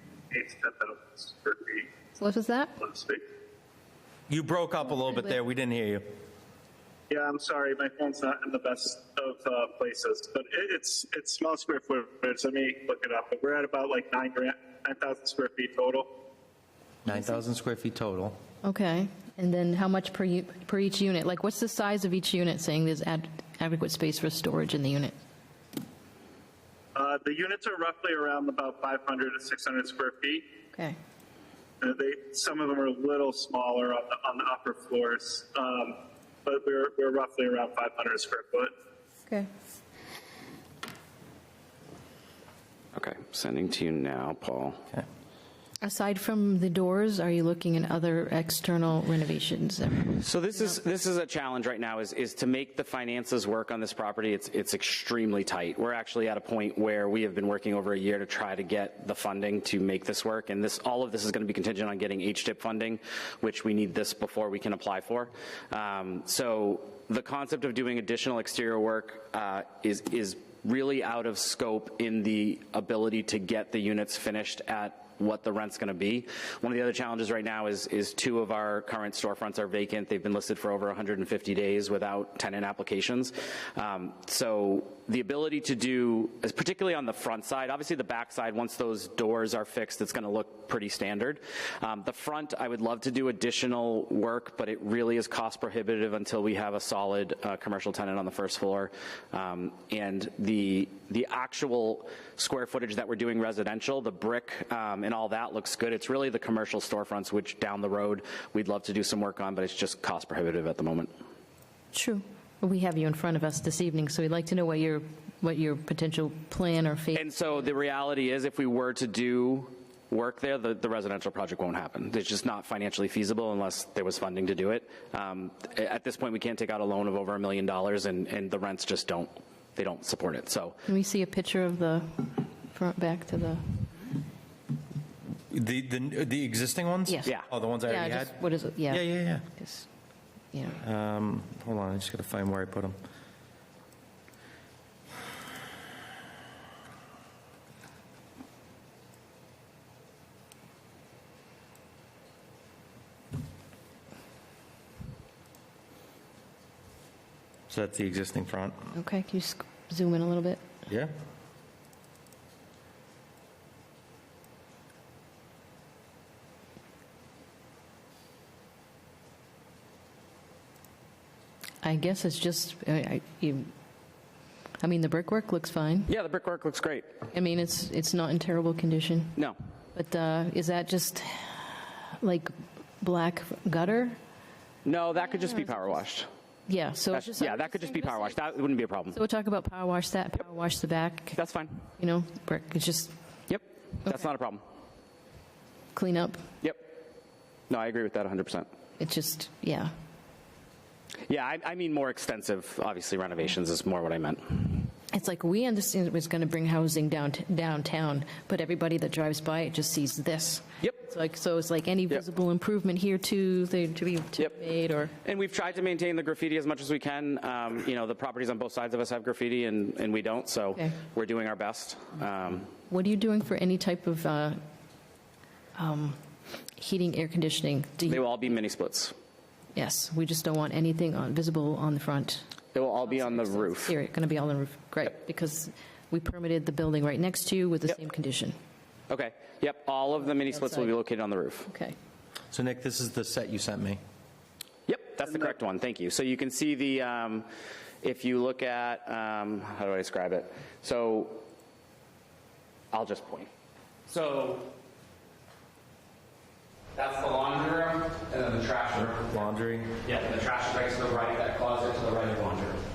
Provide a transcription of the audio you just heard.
eight to 10,000 square feet, So what was that? so to speak. You broke up a little bit there. We didn't hear you. Yeah, I'm sorry, my phone's not in the best of uh, places, but it, it's, it's small square footage, let me look it up, but we're at about like nine grand, 9,000 square feet total. 9,000 square feet total. Okay. And then how much per, u- per each unit? Like, what's the size of each unit saying there's ad- adequate space for storage in the unit? Uh, The units are roughly around about 500 to 600 square feet. Okay. Uh, They, some of them are a little smaller on the, on the upper floors, um, but we're, we're roughly around 500 square foot. Okay. Okay, sending to you now, Paul. Okay. Aside from the doors, are you looking at other external renovations? So this is, this is a challenge right now, is, is to make the finances work on this property. It's, it's extremely tight. We're actually at a point where we have been working over a year to try to get the funding to make this work. And this, all of this is going to be contingent on getting HDIP funding, which we need this before we can apply for. Um, So the concept of doing additional exterior work uh, is, is really out of scope in the ability to get the units finished at what the rent's going to be. One of the other challenges right now is, is two of our current storefronts are vacant. They've been listed for over 150 days without tenant applications. Um, So the ability to do, as particularly on the front side, obviously the back side, once those doors are fixed, it's going to look pretty standard. Um, The front, I would love to do additional work, but it really is cost prohibitive until we have a solid uh, commercial tenant on the first floor. Um, And the, the actual square footage that we're doing residential, the brick um, and all that looks good. It's really the commercial storefronts, which down the road, we'd love to do some work on, but it's just cost prohibitive at the moment. True. We have you in front of us this evening, so we'd like to know what your, what your potential plan or fate. And so the reality is, if we were to do work there, the, the residential project won't happen. It's just not financially feasible unless there was funding to do it. Um, a- At this point, we can't take out a loan of over a million dollars, and, and the rents just don't, they don't support it. So Can we see a picture of the front back to the? The, the, the existing ones? Yes. Yeah. Oh, the ones I Yeah, already had? just- What is it? Yeah. Yeah, yeah, Just- Yeah. yeah. Um, Hold on, I just got to find where I put them. So that's the existing front? Okay, can you sc- zoom in a little bit? Yeah. I guess it's just, I, I- you, I mean, the brickwork looks fine. yeah, the brickwork looks great. I mean, it's, it's not in terrible condition. No, But uh, is that just like black gutter? no, that could just be power washed. Yeah, so it's That's- just. Yeah, that could just be power washed. That wouldn't be a problem. So we'll talk about power wash that, power wash the back, That's fine. you know, brick, it's just Yep, that's not a problem. clean up. Yep. No, I agree with that 100%. It's just, yeah. Yeah, I, I mean more extensive, obviously renovations is more what I meant. It's like, we understand it was going to bring housing down downtown, but everybody that drives by it just sees this. Yep. It's like, so it's like any visible improvement here too, they, to be to Yep. be made or. And we've tried to maintain the graffiti as much as we can. Um, You know, the properties on both sides of us have graffiti and, and we don't, so Okay. we're doing our best. Um, What are you doing for any type of uh, um, heating, air conditioning? Do They you, will all be mini splits. yes, we just don't want anything on, visible on the front. They will all be on the roof. Here, going to be on the roof, great, because we permitted the building right next to you with the Yep. same condition. Okay, yep, all of the mini splits will be Outside. located on the roof. Okay. So Nick, this is the set you sent me. Yep, that's the correct one, thank you. So you can see the, um, if you look at, um, how do I describe it? So I'll just point. So that's the laundry room and then the trash room. Laundry. Yeah, and the trash is right to the right, that closet to the right of laundry.